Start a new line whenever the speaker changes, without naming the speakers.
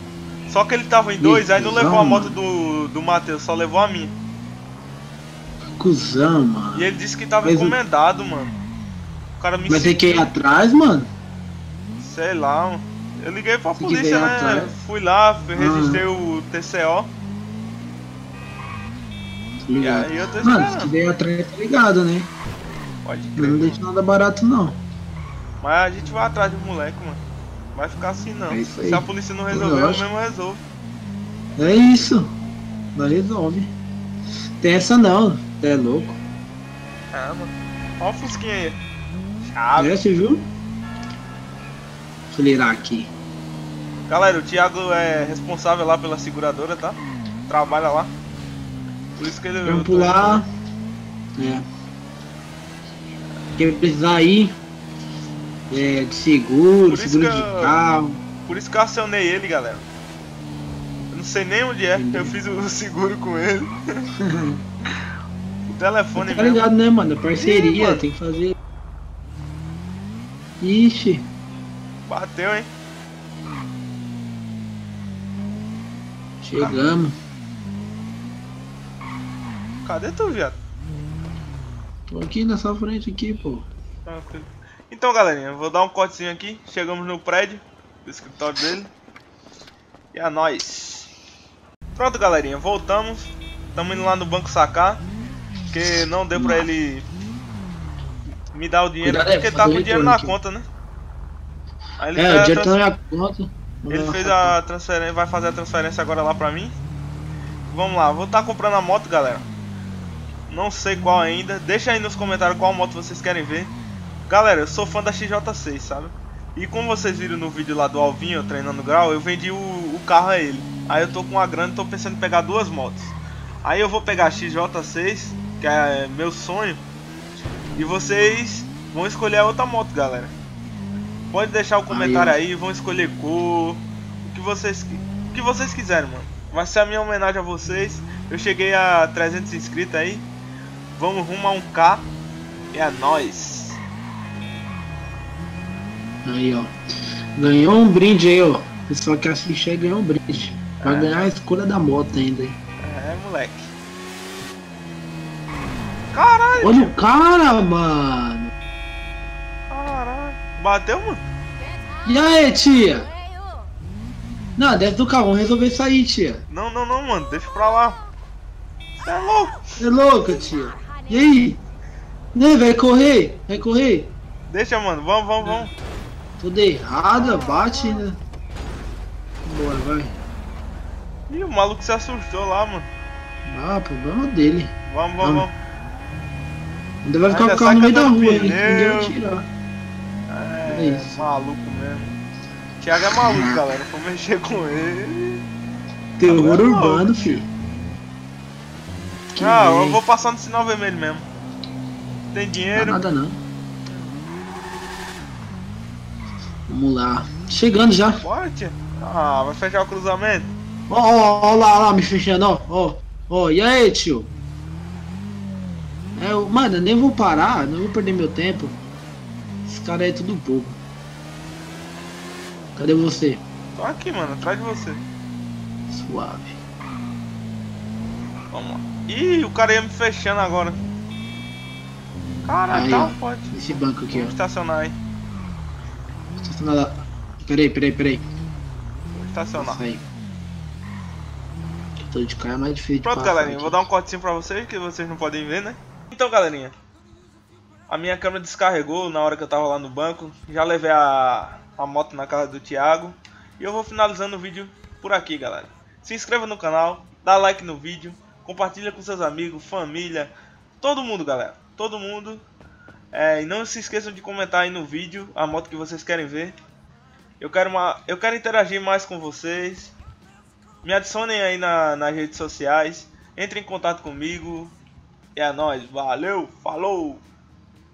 Só que ele tava em dois, aí não levou a moto do, do Matheus, só levou a minha.
Cusão, mano.
E ele disse que tava Mas encomendado, eu... mano. O cara me
Mas tem que ir atrás, mano?
Sei lá, mano. Eu liguei pra Se polícia, né? Atrás. Fui lá, registrei ah. o TCO.
E aí eu tô esperando. Mano, se quiser atrás, tá ligado, né?
Pode crer.
Não deixa nada barato, não.
Mas a gente vai atrás do moleque, mano. Vai ficar assim não. É Se a polícia não resolver, eu mesmo resolvo.
É isso. Não resolve. Tem essa não, é louco.
Mano. Olha o Fusquinha aí. Chave.
É, você viu? Acelerar aqui.
Galera, o Thiago é responsável lá pela seguradora, tá? Trabalha lá. Por isso que ele.
Vamos pular. É. Quem precisar ir, é, de seguro, seguro de eu, carro.
Por isso que eu acionei ele, galera. Eu não sei nem onde é, Entendi. eu fiz o seguro com ele. telefone
Tá ligado, né, mano? Parceria, Ih, mano. tem que fazer. Ixi.
Bateu, hein?
Chegamos.
Cadê tu, viado?
Tô aqui nessa frente aqui, pô.
Tranquilo. Então, galerinha, vou dar um cortezinho aqui. Chegamos no prédio do escritório dele. E é nóis. Pronto, galerinha, voltamos. Estamos indo lá no banco sacar. Porque não deu pra ele me dar o dinheiro. Cuidado, porque ele tá com o dinheiro na aqui. conta, né?
Aí ele é, o dinheiro tá na conta.
Ele fez a transferência, vai fazer a transferência agora lá pra mim. Vamos lá, vou estar tá comprando a moto, galera. Não sei qual ainda. Deixa aí nos comentários qual moto vocês querem ver. Galera, eu sou fã da XJ6, sabe? E como vocês viram no vídeo lá do Alvinho treinando grau, eu vendi o, o carro a ele. Aí eu tô com uma grana e tô pensando em pegar duas motos. Aí eu vou pegar a XJ6, que é meu sonho. E vocês vão escolher a outra moto, galera. Pode deixar o comentário aí, aí vão escolher cor, o que vocês, o que vocês quiserem, mano. Vai ser a minha homenagem a vocês. Eu cheguei a 300 inscritos aí. Vamos rumo a um K. E é nóis.
Aí, ó. Ganhou um brinde aí, ó. O pessoal que assiste aí ganhou um brinde. Vai é. ganhar a escolha da moto ainda.
É, moleque.
Olha o cara, mano!
Caralho! Bateu, mano?
E aí, tia? Não, desce do carro, vamos resolver isso aí, tia.
Não, não, não, mano. Deixa pra lá. Você é louco?
Você é louca, tia? E aí? Né, vai correr? Vai correr?
Deixa, mano. Vamos, vamos, vamos.
Tudo errada, bate, né? Bora, vai.
Ih, o maluco se assustou lá, mano.
Ah, problema dele.
Vamos, vamos,
Vamos.
vamos.
Ainda vai ficar o carro no meio da rua. Ninguém vai tirar.
É,
É isso.
maluco mesmo. Thiago é maluco, galera. Vou mexer com ele.
Terror
Agora é
urbano,
louco,
filho. Que
ah, eu
vem.
vou passar no sinal vermelho mesmo. Tem
Não
dinheiro?
nada não. Vamos lá. Chegando já.
Tia. Ah, vai fechar o cruzamento?
Ó, ó, ó lá, lá, me fechando, ó, ó. Ó, e aí, tio? É, eu- mano, eu nem vou parar, não vou perder meu tempo. Esse cara é tudo bobo. Cadê você?
Tô aqui, mano, atrás de você.
Suave.
Vamos lá. Ih, o cara ia me fechando agora. Caralho, tá forte.
Esse banco aqui,
Vamos
ó.
estacionar aí.
Estacionar lá. Peraí, peraí, peraí.
Vou estacionar.
Aí. Tô de cá é mais difícil
Pronto, galerinha, vou dar um cortezinho pra vocês, que vocês não podem ver, né? Então, galerinha, a minha câmera descarregou na hora que eu tava lá no banco. Já levei a, a moto na casa do Thiago. E eu vou finalizando o vídeo por aqui, galera. Se inscreva no canal, dá like no vídeo, compartilha com seus amigos, família, todo mundo, galera. Todo mundo. É, e não se esqueçam de comentar aí no vídeo a moto que vocês querem ver. Eu quero, uma, eu quero interagir mais com vocês. Me adicionem aí na, nas redes sociais. Entre em contato comigo. É nóis, valeu, falou!